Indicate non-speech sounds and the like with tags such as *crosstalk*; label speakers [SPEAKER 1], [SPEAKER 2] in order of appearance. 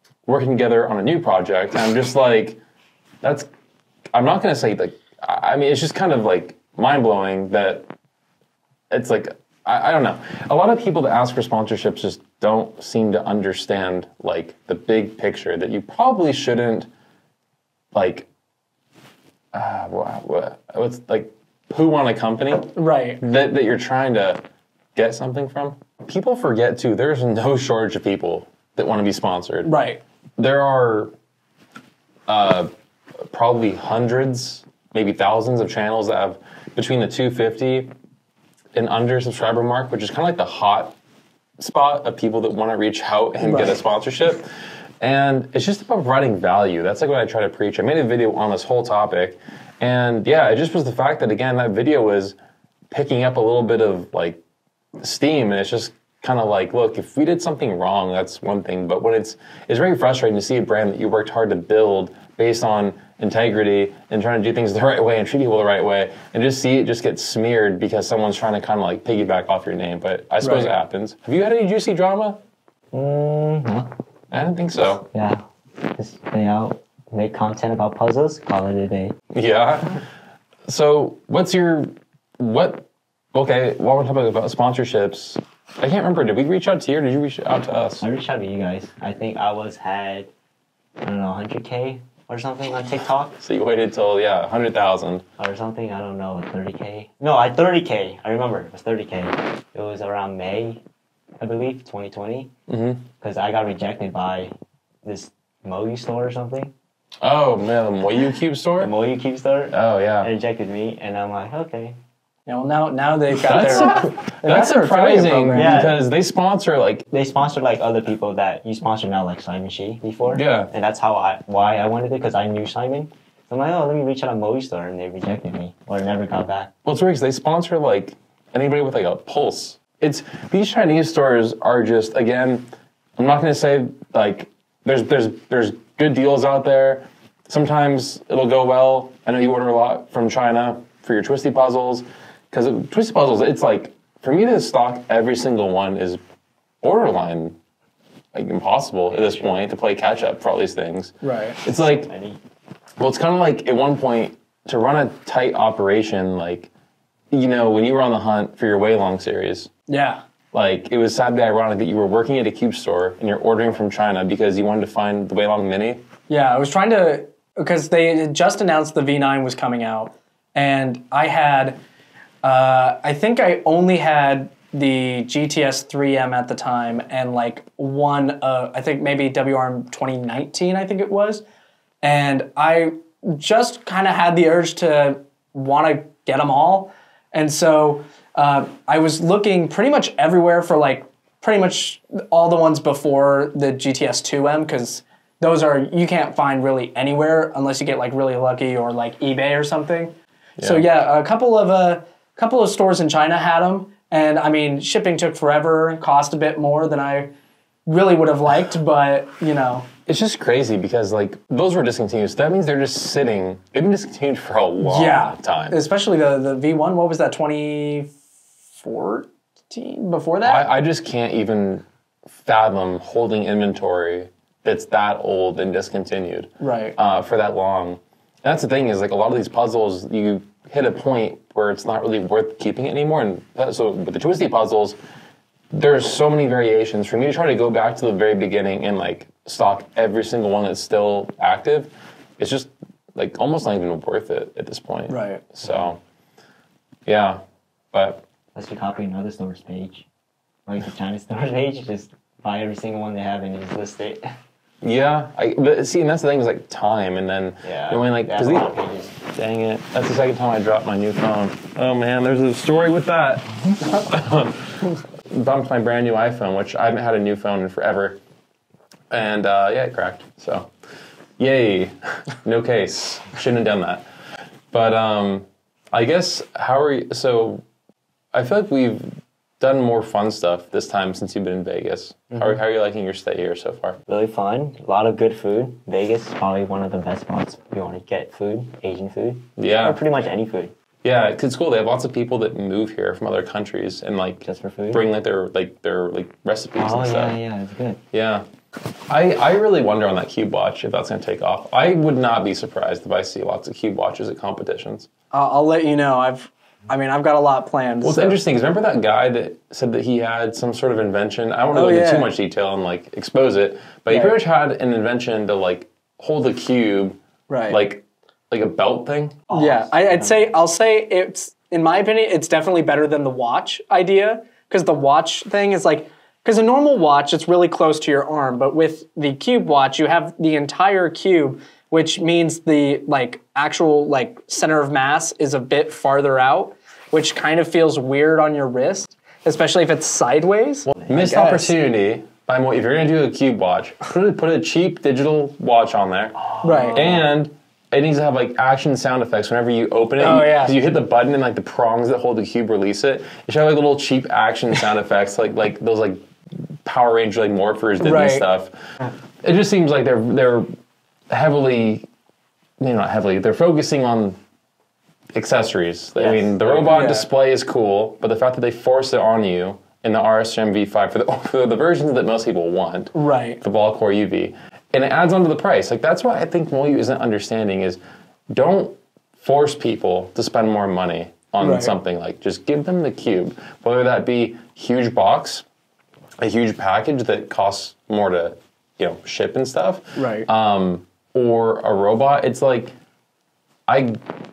[SPEAKER 1] working together on a new project. And I'm just like, that's. I'm not gonna say like. I I mean, it's just kind of like mind blowing that it's like I, I don't know. A lot of people that ask for sponsorships just don't seem to understand like the big picture that you probably shouldn't like. Uh, what, what, what's like who on a company
[SPEAKER 2] Right.
[SPEAKER 1] that, that you're trying to get something from? People forget too. There's no shortage of people that want to be sponsored
[SPEAKER 2] Right.
[SPEAKER 1] there are uh, probably hundreds, maybe thousands of channels that have between the 250 and under subscriber mark, which is kind of like the hot spot of people that want to reach out and get a sponsorship. And it's just about providing value. That's like what I try to preach. I made a video on this whole topic. And yeah, it just was the fact that, again, that video was picking up a little bit of like steam and it's just kind of like look if we did something wrong that's one thing but when it's it's very frustrating to see a brand that you worked hard to build based on integrity and trying to do things *laughs* the right way and treat people the right way. And just see it just get smeared because someone's trying to kind of like piggyback off your name. But i suppose it happens. Have you had any juicy drama?
[SPEAKER 3] Mm,
[SPEAKER 1] i don't think so.
[SPEAKER 3] Yeah. Just stay out, make content about puzzles, call it a day.
[SPEAKER 1] yeah. So what's your what okay while we're talking about sponsorships i can't remember. Did we reach out to you or did you reach out to us?
[SPEAKER 3] I reached out to you guys. I think I was had, I don't know, 100k or something on TikTok
[SPEAKER 1] so you waited till yeah 100000
[SPEAKER 3] or something. I don't know, 30k. No, I 30k. I remember it was 30k. It was around May, I believe, 2020.
[SPEAKER 1] Mhm.
[SPEAKER 3] Because I got rejected by this Moyu store or something.
[SPEAKER 1] Oh man, the Moyu Cube store. The.
[SPEAKER 3] Moyu Cube store.
[SPEAKER 1] Oh
[SPEAKER 3] They
[SPEAKER 1] yeah,
[SPEAKER 3] rejected me, and I'm like, okay.
[SPEAKER 2] Yeah, well, now now they've got
[SPEAKER 1] that's
[SPEAKER 2] their
[SPEAKER 1] that's
[SPEAKER 2] their
[SPEAKER 1] surprising
[SPEAKER 2] program.
[SPEAKER 3] Yeah.
[SPEAKER 1] because they sponsor like
[SPEAKER 3] They sponsor like other people that you sponsor now, like Simon Shi before.
[SPEAKER 1] Yeah.
[SPEAKER 3] And that's how I why I wanted it because I knew Simon. So I'm like, oh, let me reach out to Moyu store, and they rejected me or never got back.
[SPEAKER 1] well, it's weird 'cause they sponsor like anybody with like a pulse. It's these Chinese stores are just again. I'm not gonna say like there's there's there's good deals out there. Sometimes it'll go well. I know you order a lot from China for your twisty puzzles because twisty puzzles. It's like for me to stock every single one is borderline like impossible at this point to play catch up for all these things.
[SPEAKER 2] Right.
[SPEAKER 1] It's like well, it's kind of like at one point to run a tight operation, like you know when you were on the hunt for your Wei Long series.
[SPEAKER 2] Yeah.
[SPEAKER 1] Like it was sadly ironic that you were working at a cube store and you're ordering from China because you wanted to find the Wei Long Mini.
[SPEAKER 2] Yeah, I was trying to because they had just announced the V9 was coming out, and I had Uh, I think I only had the GTS 3M at the time and like one, uh, I think maybe WRM 2019, I think it was. And I just kind of had the urge to want to get them all. And so uh, I was looking pretty much everywhere for like pretty much all the ones before the GTS 2M because those are you can't find really anywhere unless you get like really lucky or like eBay or something. So yeah, a couple of a couple of stores in China had them, and I mean shipping took forever, cost a bit more than I really would have liked, *sighs* but you know,
[SPEAKER 1] It's just crazy because like those were discontinued. So that means they're just sitting. They've been discontinued for a long
[SPEAKER 2] yeah,
[SPEAKER 1] time.
[SPEAKER 2] Especially the the V1. What was that? 2014 before that.
[SPEAKER 1] I, I just can't even fathom holding inventory that's that old and discontinued
[SPEAKER 2] right.
[SPEAKER 1] uh, for that long. And that's the thing is like a lot of these puzzles, you hit a point where it's not really worth keeping it anymore. And that, so with the twisty puzzles, there's so many variations. For me to try to go back to the very beginning and like stock every single one that's still active, it's just like almost not even worth it at this point.
[SPEAKER 2] Right.
[SPEAKER 1] So, yeah, but
[SPEAKER 3] Unless you copy another store's page, like the China store's page, just buy every single one they have and just list it.
[SPEAKER 1] Yeah, I, but see, and that's the thing is like time, and then
[SPEAKER 3] Yeah.
[SPEAKER 1] you know, when, like
[SPEAKER 3] they have
[SPEAKER 1] because dang it, that's the second time I dropped my new phone. Oh man, there's a story with that. *laughs* Bumped my brand new iPhone, which I haven't had a new phone in forever, and uh, yeah, it cracked. So, yay, *laughs* no case. Shouldn't have done that. But um, I guess how are you? So, I feel like we've done more fun stuff this time since you've been in Vegas. How, are, mm-hmm. how are you liking your stay here so far?
[SPEAKER 3] Really fun. A lot of good food. Vegas is probably one of the best spots if you want to get food, Asian food,
[SPEAKER 1] Yeah.
[SPEAKER 3] or pretty much any food,
[SPEAKER 1] Yeah, 'cause it's cool. They have lots of people that move here from other countries and like
[SPEAKER 3] just for food.
[SPEAKER 1] bring like their like their like recipes
[SPEAKER 3] oh
[SPEAKER 1] and stuff.
[SPEAKER 3] yeah, yeah, it's good.
[SPEAKER 1] Yeah. I, I really wonder on that cube watch if that's going to take off. I would not be surprised if I see lots of cube watches at competitions.
[SPEAKER 2] I'll, I'll let you know. I've, I mean, I've got a lot planned.
[SPEAKER 1] Well, it's
[SPEAKER 2] so-
[SPEAKER 1] interesting because remember that guy that said that he had some sort of invention. I don't want to
[SPEAKER 2] Oh,
[SPEAKER 1] go into
[SPEAKER 2] yeah.
[SPEAKER 1] too much detail and like expose it, but he
[SPEAKER 2] Right.
[SPEAKER 1] pretty much had an invention to like hold a cube,
[SPEAKER 2] Right.
[SPEAKER 1] like like a belt thing.
[SPEAKER 2] Yeah, I, I'd say I'll say it's in my opinion, it's definitely better than the watch idea because the watch thing is like because a normal watch it's really close to your arm, but with the cube watch you have the entire cube, which means the like actual like center of mass is a bit farther out, which kind of feels weird on your wrist, especially if it's sideways.
[SPEAKER 1] Well,
[SPEAKER 2] Missed
[SPEAKER 1] opportunity. By mo- if you're going to do a cube watch, put a, cheap digital watch on there,
[SPEAKER 2] right.
[SPEAKER 1] and it needs to have like action sound effects whenever you open it.
[SPEAKER 2] Oh,
[SPEAKER 1] you,
[SPEAKER 2] yeah.
[SPEAKER 1] you hit the button and like the prongs that hold the cube release it. It should have like little cheap action sound effects, like like those like Power Ranger like morphers did
[SPEAKER 2] Right.
[SPEAKER 1] and stuff. It just seems like they're they're heavily, maybe not heavily. They're focusing on accessories. I mean, the robot
[SPEAKER 2] Yeah.
[SPEAKER 1] display is cool, but the fact that they force it on you in the RSM V5 for the, *laughs* for the versions that most people want,
[SPEAKER 2] Right.
[SPEAKER 1] the ball core UV, and it adds on to the price. Like that's what I think Moyu isn't understanding is don't force people to spend more money on
[SPEAKER 2] Right.
[SPEAKER 1] something like just give them the cube, whether that be huge box, a huge package that costs more to you know ship and stuff,
[SPEAKER 2] Right.
[SPEAKER 1] um, or a robot. It's like I